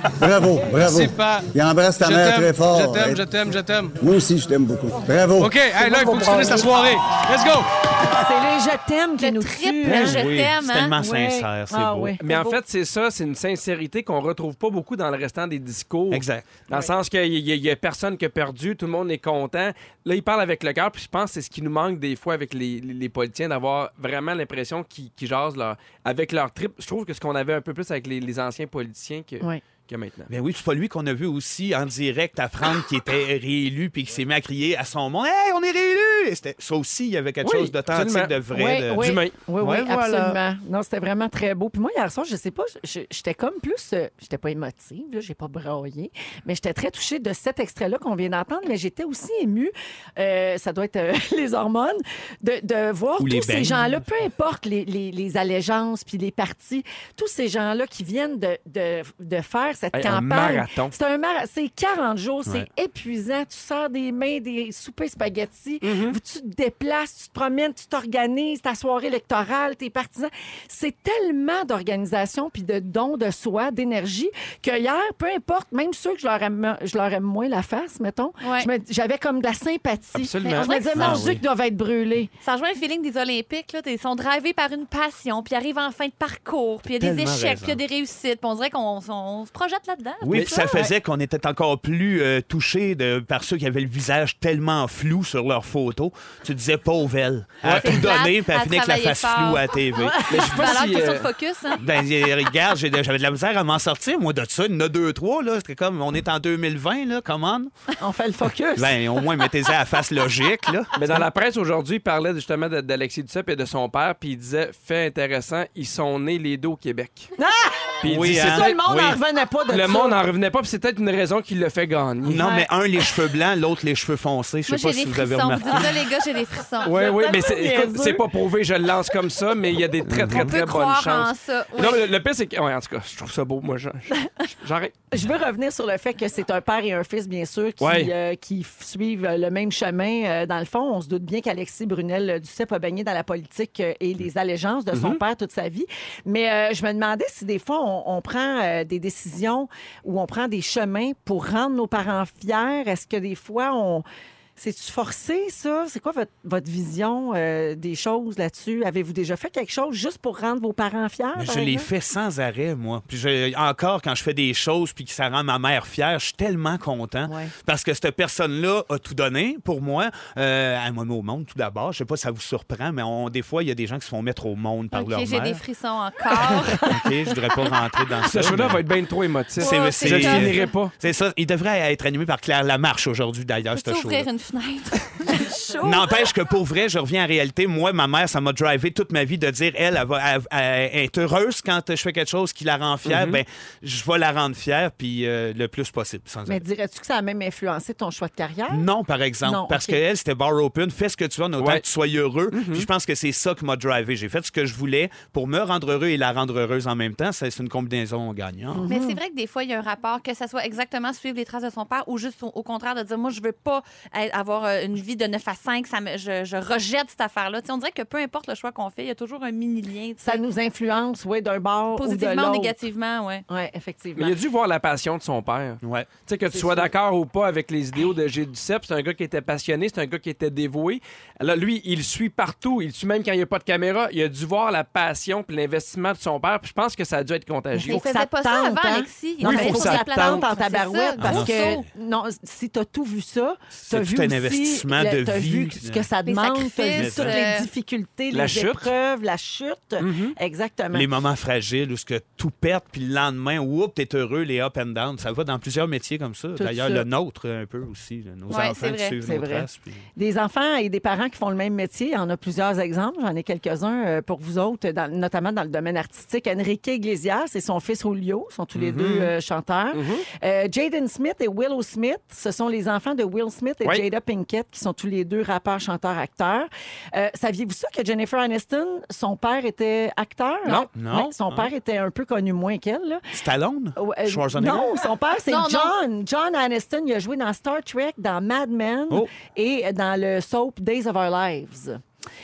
bravo. Merci, Pa. Il embrasse ta Je mère t'aime, très fort. Je t'aime, Elle- je t'aime, je t'aime. Moi aussi je t'aime beaucoup. Bravo. OK, hey, là, il faut que tu finisses la soirée. Let's go! C'est les je t'aime qui Ah! Le nous triple tuent. je Oui, t'aime. c'est hein. tellement Ouais. sincère, c'est Ah beau. ouais. Mais en Bravo. fait, c'est ça, c'est une sincérité qu'on retrouve pas beaucoup dans le restant des discours. Exact. Dans le sens qu'il y, a- il y a personne qui a perdu, tout le monde est content. Là, il parle avec le cœur, puis je pense que c'est ce qui nous manque des fois avec les, les- les politiciens, d'avoir vraiment l'impression qu'ils qu'ils jasent leur- avec leur trip. Je trouve que ce qu'on avait un peu plus avec les, les anciens politiciens que, Ouais. que maintenant. Ben oui, c'est pas lui qu'on a vu aussi en direct à Franck qui était réélu puis qui s'est mis à crier à son monde Hey, on est réélu! Et c'était- Ça aussi, il y avait quelque Oui, chose d'authentique, absolument. de vrai. de- oui, d'humain. Oui, oui, Ouais, voilà. absolument. Non, c'était vraiment très beau. Puis moi, hier soir, je sais pas, je- j'étais comme plus. euh, j'étais pas émotive, là, j'ai pas braillé, mais j'étais très touchée de cet extrait-là qu'on vient d'entendre, mais j'étais aussi émue, euh, ça doit être euh, les hormones, de, de voir Ou les tous ces beignes. gens-là, peu importe les, les- les allégeances puis les partis, tous ces gens-là qui viennent de, de- de faire cette Hey, un campagne. marathon. C'est un marathon. C'est 40 jours, Ouais. c'est épuisant. Tu sors des mains, des soupers spaghettis, Mm-hmm. tu te déplaces, tu te promènes, tu t'organises, ta soirée électorale, tes partisans. C'est tellement d'organisation puis de dons de soi, d'énergie, que hier, peu importe, même ceux que je leur aime, je leur aime moins la face, mettons, Ouais. je me- j'avais comme de la sympathie. Absolument. Je me disais, Ah mon Dieu, oui. qu'ils doivent être brûlés. Ça rejoint le feeling des Olympiques. Là. Ils sont drivés par une passion, puis ils arrivent en fin de parcours, puis il y a des Tellement échecs, raison. puis il y a des réussites. Puis on dirait qu'on on- on se projette là-dedans. Oui, c'est puis ça faisait qu'on était encore plus euh, touchés de, par ceux qui avaient le visage tellement flou sur leurs photos. Tu disais pauvre elle. Elle a C'est tout donné, plate, puis elle elle finit avec la travaillait face fort. floue à la TV. Mais je sais pas Alors, si, question euh, de focus. Hein. Ben, y- regarde, j'ai de- j'avais de la misère à m'en sortir, moi, de ça. Il y en a deux, trois, là. C'était comme, on est en 2020, là, comment? On fait le focus. Ben, au moins, mettez-les à la face logique, là. Mais dans la presse aujourd'hui, il parlait justement de- d'Alexis Duceppe et de son père, puis il disait fait intéressant, ils sont nés les deux au Québec. Ah! Puis il Oui, dit, c'est hein? Ça, le monde Oui. n'en revenait pas de Le ça. monde n'en revenait pas, puis c'est peut-être une raison qui le fait gagner. Non, mais un, les cheveux blancs, l'autre, les cheveux foncés. Je Moi, sais pas j'ai si des vous avez frissons. Vous remarqué. dites ça, les gars, j'ai des frissons. Oui, oui, mais c'est bien écoute, sûr. c'est pas prouvé, je le lance comme ça, mais il y a des très, très, On peut très bonnes croire en chances. ça. oui. Non, mais le, le pire, c'est que. ouais, en tout cas, je trouve ça beau. Moi, j'en- j'arrête. Je veux revenir sur le fait que c'est un père et un fils, bien sûr, qui, Ouais. euh, qui f- suivent euh, le même chemin. Euh, dans le fond, on se doute bien qu'Alexis Brunel euh, Duceppe a Mhm. baigné dans la politique euh, et les allégeances de son père toute sa vie. Mais euh, je me demandais si des fois, on, on, on prend euh, des décisions ou on prend des chemins pour rendre nos parents fiers? Est-ce que des fois, on. C'est-tu forcé, ça? C'est quoi votre, votre vision euh, des choses là-dessus? Avez-vous déjà fait quelque chose juste pour rendre vos parents fiers? Mais par je l'ai exemple? fait sans arrêt, moi. Puis je- encore, quand je fais des choses puis que ça rend ma mère fière, je suis tellement content. Ouais. Parce que cette personne-là a tout donné pour moi. Euh, elle m'a mis au monde, tout d'abord. Je sais pas si ça vous surprend, mais on- des fois, il y a des gens qui se font mettre au monde par OK, leur j'ai mère. des frissons encore. OK, je voudrais pas rentrer dans ça. Ce show-là mais- va être bien trop émotif. C'est- Je c'est- ne finirai pas. C'est ça. Il devrait être animé par Claire Lamarche aujourd'hui, d'ailleurs, ce Peux-tu show ouvrir une fenêtre? Oh! Chaud. N'empêche que pour vrai, je reviens en réalité. Moi, ma mère, ça m'a drivé toute ma vie de dire elle, elle, va, elle- elle est heureuse quand je fais quelque chose qui la rend fière. Mm-hmm. ben, je vais la rendre fière, puis euh, le plus possible. Sans Mais arrêt. dirais-tu que ça a même influencé ton choix de carrière? Non, par exemple, Non, parce ok. Mm-hmm. qu'elle, c'était bar open, fais ce que tu veux, mais autant Ouais. que tu sois heureux. Puis je pense que c'est ça qui m'a drivé. J'ai fait ce que je voulais pour me rendre heureux et la rendre heureuse en même temps. C'est c'est une combinaison gagnante. Mais c'est vrai que des fois, il y a un rapport, que ça soit exactement suivre les traces de son père ou juste au, au contraire de dire, moi, je veux pas être- avoir euh, une vie de 9 à 5, ça me- je, je rejette cette affaire-là. Tu sais, On dirait que peu importe le choix qu'on fait, il y a toujours un mini-lien. tu sais, Ça nous influence, oui, d'un bord ou de Positivement ou l'autre. négativement, ouais. Oui, Mais effectivement. il a dû voir la passion de son père. Mm. Ouais. Tu sais, que tu sois d'accord ou pas avec les idéaux de Gilles Duceppe, c'est un gars qui était passionné, c'est un gars qui était dévoué. Là, lui, il suit partout. Il suit même quand il n'y a pas de caméra. Il a dû voir la passion puis l'investissement de son père. Puis je pense que ça a dû être contagieux. Mais il que faisait ça pas ça tente, avant, hein? Alexis. Il Non, Oui, mais faisait faut que pas ça la plante. tente en tabarouette C'est ça. parce Gros que non, si t'as tout vu ça, t'as C'est vu tout un aussi investissement le- de t'as vie. vu ce que ça Les demande, t'as vu sacrifices, toutes euh, les difficultés, La les chute. épreuves, la chute, exactement. Les moments fragiles où ce que tout perd, puis le lendemain, oups, t'es heureux, les up and down. Ça va dans plusieurs métiers comme ça. D'ailleurs, ça. le nôtre, euh, un peu aussi. là. Nos Ouais, c'est enfants qui vrai, suivent c'est nos vrai. traces. puis- Des enfants et des parents qui font le même métier, il y en a plusieurs exemples. J'en ai quelques-uns euh, pour vous autres, dans- notamment dans le domaine artistique. Enrique Iglesias et son fils Julio sont tous Mhm. les deux euh, chanteurs. Euh, Jaden Smith et Willow Smith, ce sont les enfants de Will Smith et Oui. Jada Pinkett, qui sont tous les deux rappeurs, chanteurs, acteurs. Euh, Saviez-vous ça que Jennifer Aniston, son père était acteur? Non. Non. Ouais, son Ah. père était un peu connu moins qu'elle. là. Stallone? Oh, euh, Schwarzenegger? non, son père, c'est Non, non. John. John Aniston, il a joué dans Star Trek, dans Mad Men Oh. et dans le soap Days of Our Lives.